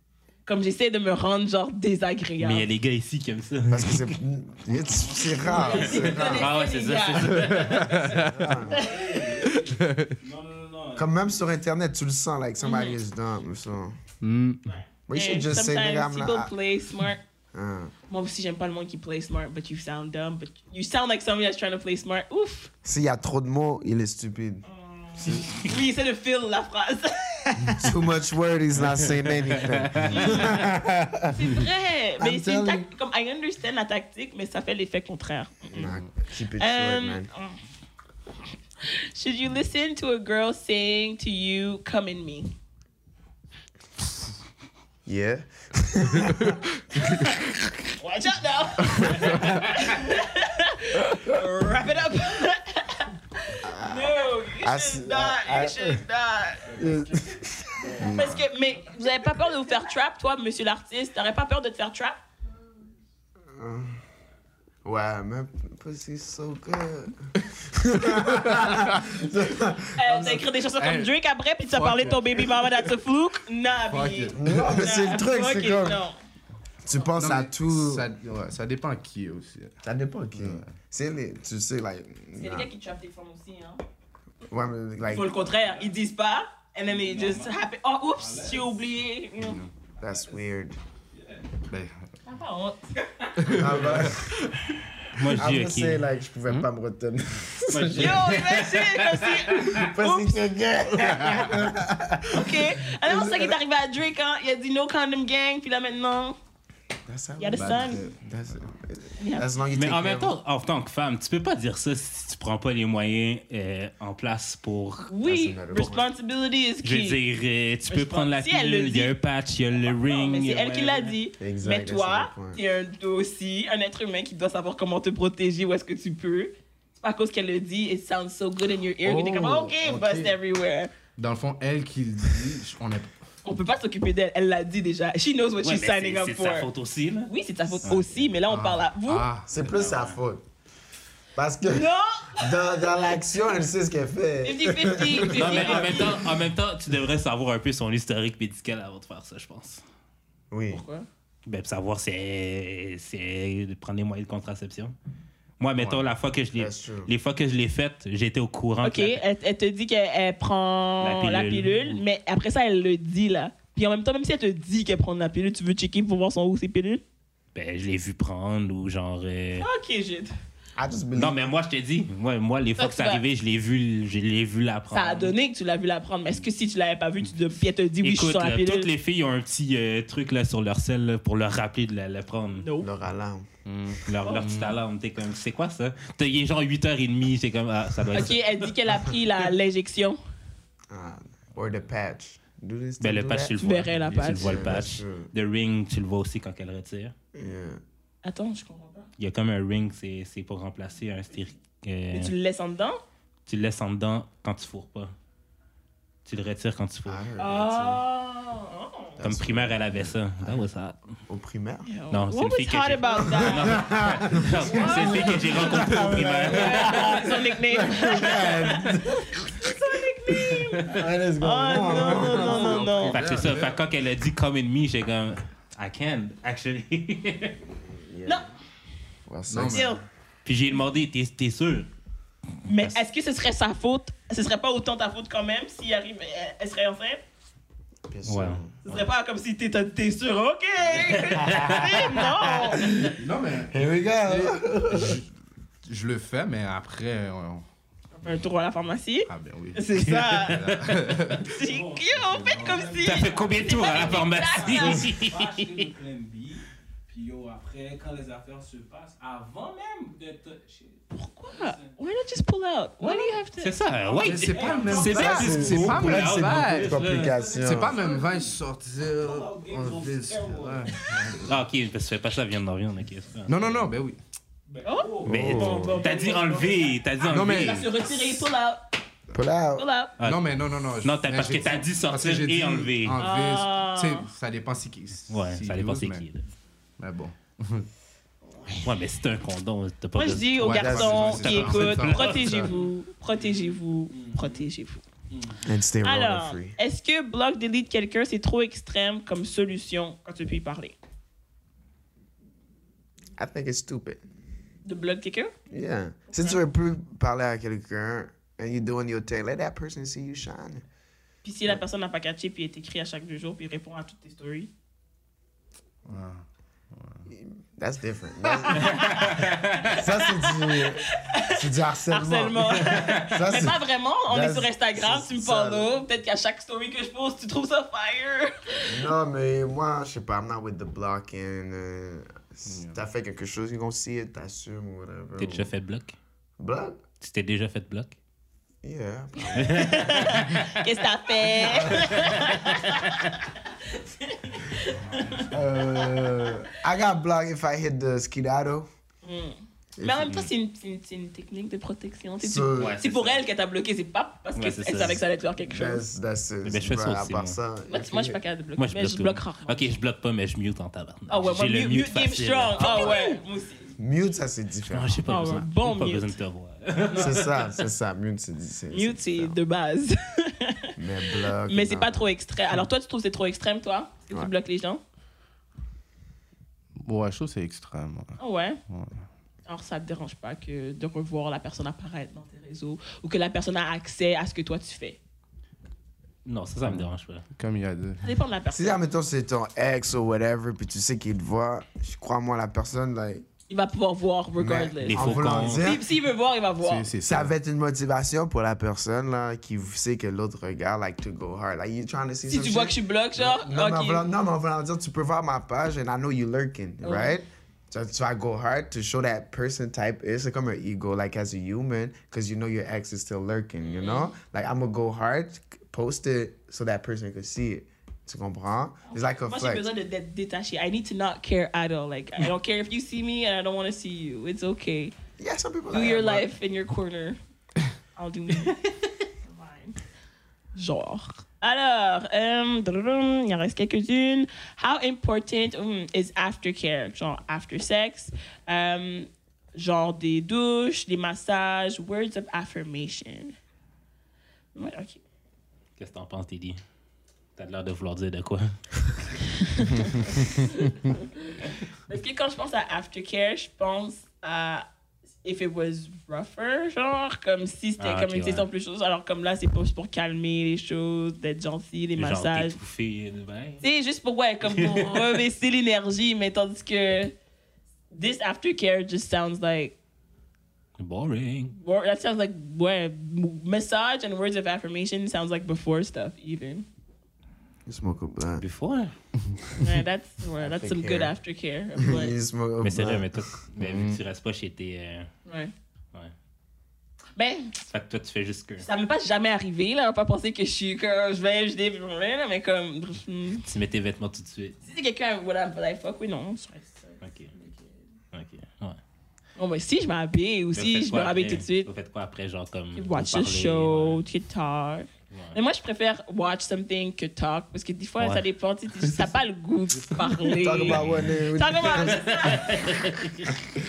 Comme j'essaie de me rendre, genre, désagréable. Mais il y a des gars ici qui aiment ça. Parce que c'est- c'est rare. C'est rare. Ah ouais, c'est ça, c'est ça. Comme même sur Internet, tu le sens, like somebody is dumb. So. Hmm. We should just say, Mm-hmm. sometimes nigga, I'm people not. play smart. Ah. Moi aussi, j'aime pas le monde qui play smart, but you sound dumb. But you sound like somebody that's trying to play smart. Ouf! S'il y a trop de mots, il est stupide. Oui, essaie de fill la phrase. Too much word, he's not saying anything. C'est vrai, mais c'est une telling tactique. Comme I understand la tactique, mais ça fait l'effet contraire. Nah, keep it short, Um, man. Should you listen to a girl saying to you, "Come in me"? Yeah. Watch out now. Wrap it up. no, you I should see- not. I- Mm. I- you should not. Parce que, mais vous avez pas peur de vous faire trap, toi, monsieur l'artiste? T'aurais pas peur de te faire trap? Wow, my pussy's so good. Euh, T'as écrit des chansons comme Hey, Drake après, puis tu as fuck parlé de it. ton baby mama dans ce fluke? Non, Fuck Abby. it. Non, mais c'est le truc, Fuck c'est it, comme. non. Tu penses Non, à mais tout. Ça, Ça, ouais, ça dépend qui aussi. dépend qui. C'est les. Tu sais, like. Il y a nah. des gars qui trappent des femmes aussi, hein. Ouais, mais, Il like, faut le contraire, ils disent pas, and then they just happen. Oh, oups, j'ai oublié. Non. that's weird. Ben, T'as pas honte. Ah bah, Moi, je I'm dis gonna say, ok. like, je Hmm? pouvais pas me retenir. Moi, je Yo, dis- imagine, comme si. Pussy so good. Ok. Alors, c'est ça qui est arrivé à Drake, hein. Il a dit no condom gang, puis là maintenant. That's how Il y a le bad sun. it- That's, Yeah. as long as you Mais take en care même of- temps, en tant que femme, tu peux pas dire ça si tu prends pas les moyens euh, en place pour. Oui, another responsibility is Je veux key. dire, euh, tu Mais je peux pense- prendre la si pilule, elle le il y dit- a un patch, il y a le ring. Non, mais il y c'est a elle qui l'a whatever. dit. Exact, mais toi, that's the point. t'es un, t'es aussi un être humain qui doit savoir comment te protéger, où est-ce que tu peux. C'est pas à cause qu'elle le dit, it sounds so good in your ear, que t'es comme, Oh, ok, ok. bust everywhere. dans le fond, elle qui le dit, je- on est. On peut pas s'occuper d'elle, elle l'a dit déjà. She knows what Ouais, she's mais signing c'est- up C'est for. sa faute Ah. aussi, là. Oui, c'est ta faute aussi, mais là on parle à vous. Ah, C'est plus sa faute. Parce que Non! dans, dans l'action, elle sait ce qu'elle fait. 50-50. Non, mais en même, temps, en même temps, tu devrais savoir un peu son historique médical avant de faire ça, je pense. Oui. Ben, pour savoir si elle- si elle prend les moyens de contraception. Moi, mettons, la fois que je l'ai, that's true. les fois que je l'ai faite, j'étais au courant. Ok, que la- elle, elle te dit qu'elle elle prend la La pilule. pilule. mais après ça, elle le dit là. Puis en même temps, même si elle te dit qu'elle prend la pilule, tu veux checker pour voir son où ses pilules? ben, je l'ai vu prendre ou genre. euh, Ok, j'ai. I just believe. Non, mais moi, je t'ai dit. Moi, moi les fois Toi, que Ah, tu c'est vas- arrivé, je l'ai vu, je l'ai vu la prendre. Ça a donné que tu l'as vu la prendre, mais est-ce que si tu l'avais pas vu, tu te... puis elle te dit oui, je suis Écoute, sur la là, pilule? toutes les filles ont un petit euh, truc là, sur leur selle là, pour leur rappeler de la, la prendre. Non. Leur alarme. Hmm. Leur, Oh. leur petite alarme. T'es comme, c'est quoi ça? T'es- Il est genre 8h30, c'est comme, ah, ça doit être Ok, elle dit qu'elle a pris la- l'injection. Ah, or the patch. Do this Ben, le patch, tu le vois. verrais la tu patch. le vois, le Yeah, patch. that's true. Le ring, tu le vois aussi quand elle retire. Yeah. Attends, je comprends pas. Il y a comme un ring, c'est c'est pour remplacer un stéri- euh, Mais tu tu... le laisses en dedans? le laisses en dedans quand tu fourres pas. Tu le retires quand tu fourres. I heard that Ah. Oh! comme primaire, elle avait Ah, ça. That was hot. too. Au primaire? Non, c'est What une was fille que hot j'ai- about that? c'est une fille que j'ai rencontrée au primaire. Son nickname. let's go. Oh non, non, non, non, non. Fait que c'est ça. Fait que quand elle a dit come in me, j'ai comme I can, actually. Well, Non, sex. mais- Yo. Puis j'ai demandé, t'es t'es sûr? Mais est-ce que ce serait sa faute? Ce serait pas autant ta faute quand même s'il arrive, elle- elle serait enceinte? Bien sûr. Ouais. Ce serait pas comme si t'es t'es sûr, ok! Mais non! non, mais Here we go. je le fais, mais après. on- Un tour à la pharmacie? Ah, ben oui. C'est ça! C'est yo, faites comme si! T'as fait combien de tours à la Ah, pharmacie? acheter le plein B. Puis yo, après, quand les affaires se passent, avant même d'être chez. Pourquoi? Why not just pull out? Why do you have to... C'est ça, ouais. Mais c'est pas le même C'est vibe. bien c'est- discours. c'est pas pour le la même vague. vibe. Complication. C'est pas même vingt sortir. on dit, ouais. Ah, ok, parce que fais pas ça, viens d'en viande, ok. c'est ça. Non, non, non, ben oui. Oh! Mais Bon, bon, t'as bon, dit bon, enlever, t'as dit enlever. Ah, Non, mais- bon. Se retirer, pull out, Pull out. pull out. Ah. Non, mais non, non, non. je- Non, t'as- mais parce j'ai que t'as dit parce que sortir j'ai et dit enlever. Ah. Tu sais, ça dépend c'est qui. Ouais, si ça dépend use, c'est mais- qui. là. Mais bon. Ouais, mais c'est un condom, t'as pas Moi, je besoin- dis aux Ouais, garçons c'est- c'est qui ça, c'est écoutent, ça. protégez-vous, protégez-vous, protégez-vous. And stay roller Alors, free. est-ce que block delete quelqu'un, c'est trop extrême comme solution quand tu peux y parler? I think it's stupid. De block quelqu'un? Yeah. Since tu veux plus parler à quelqu'un and you're doing your thing, let that person see you shine. Puis si la personne n'a pas catché, puis elle t'écrit à chaque deux jours, puis répond à toutes tes stories. That's different. That's- ça, c'est du, c'est du harcèlement. Harcèlement. Ça, Mais c'est- pas vraiment, on est That's- sur Instagram, tu me c'est ça, follow. Peut-être qu'à chaque story que je pose, tu trouves ça fire. Non, mais moi, je sais pas, I'm not with the blocking. euh, si T'as fait quelque chose, you're gonna see it, t'assumes ou whatever. T'es déjà fait bloc? Block? Tu t'es déjà fait bloc? Yeah. Qu'est-ce que t'as fait? uh, I got blocked if I hit the skedaddle. Mais en même temps, c'est une, c'est une- c'est une technique de protection. C'est So, Ouais, c'est c'est pour ça. elle qu'elle t'a bloqué, c'est pas parce Ouais, que c'est elle ça. savait que ça allait te faire quelque chose. That's, that's it. Mais je fais ça Bruh, à aussi, part moi. ça, Moi, if tu- moi, you- je suis pas capable de bloquer. Moi, je mais bloque. je bloque tout. rarement. Ok, je bloque pas, mais je mute en tabarnak. Ah ouais, moi, J'ai mute, le mute game facile. strong. Ah ouais, moi aussi. Mute, ça c'est différent. Non, j'ai pas Ah ouais, besoin. bon J'ai pas mute. besoin de te voir. c'est ça, c'est ça. Mute, c'est c'est- Mute, c'est différent. de base. Mais bloc. Mais c'est non. pas trop extrême. Alors, toi, tu trouves que c'est trop extrême, toi Est-ce que tu Ouais. bloques les gens Ouais, je trouve que c'est extrême. ouais. Ah ouais Ouais. Alors, ça te dérange pas que de revoir la personne apparaître dans tes réseaux ou que la personne a accès à ce que toi tu fais Non, ça, ça me dérange pas. Comme il y a deux. Ça dépend de la Si, personne. admettons, c'est ton ex ou whatever, puis tu sais qu'il te voit, je- crois-moi, la personne, like, Il va pouvoir voir, regardless. Les en faux voulant comptes. dire, Si- S'il veut voir, il va voir. C'est- c'est ça va être une motivation pour la personne là, qui sait que l'autre regarde, like, to go hard. Like, you trying to see Si some tu vois shit? que je suis bloqué, genre, Non, mais en ok. voulant- non, mais en voulant dire, tu peux voir ma page and I know you lurking, Ouais. right? So tu vas go hard to show that person type is like I'm an ego, like as a human, because you know your ex is still lurking, you know? Mm-hmm. Like I'm gonna go hard, post it so that person could see it. Tu comprends? It's like a Moi, j'ai flex. besoin de- d'être détaché. I need to not care at all. Like, I don't care if you see me and I don't want to see you. It's okay. Yeah, some people Do like your that, but- life in your corner. I'll do me. Mine. Genre. Alors, euh, drrrrum, il en reste quelques-unes. How important hum, is aftercare? Genre, after sex. euh, genre, des douches, des massages, words of affirmation. Ouais, ok. Qu'est-ce que t'en penses, Teddy T'as l'air de vouloir dire de quoi Parce que quand je pense à aftercare, je pense à if it was rougher, genre, comme si c'était Ah, comme ok, une session ouais. plus chose. Alors, comme là, c'est plus pour calmer les choses, d'être gentil, les massages. Genre, ben, t'étouffer de bain. C'est juste pour, ouais, comme pour rebaisser l'énergie, mais tandis que this aftercare just sounds like, Boring. wor- that sounds like, ouais, m- massage and words of affirmation sounds like before stuff, even. You smoke a blunt. Before. Ouais, that's, ouais, that's some good aftercare. You smoke a Mais c'est là, blunt. mais toi, mais vu que tu restes pas chez tes. euh, Ouais. ouais. Ben, Fait que toi, tu fais juste que. Ça m'est pas jamais arrivé, là. Pas penser que je suis comme. Je vais, je dis, blablabla, mais comme. hmm. Tu mets tes vêtements tout de suite. Si c'est quelqu'un, voilà, but I fuck, oui, non. je reste. Ok. Ok. Ouais. Bon, ben, si je m'habille ou Mais vous si faites je quoi me rhabille après? tout de suite. Vous faites quoi après, genre comme. vous Watch the parlez, show, ouais. guitar. Mais Ouais. moi, je préfère watch something que talk parce que des fois, Ouais. ça dépend. Tu sais, t'as pas le goût de parler. Talk about what they- Talk about it.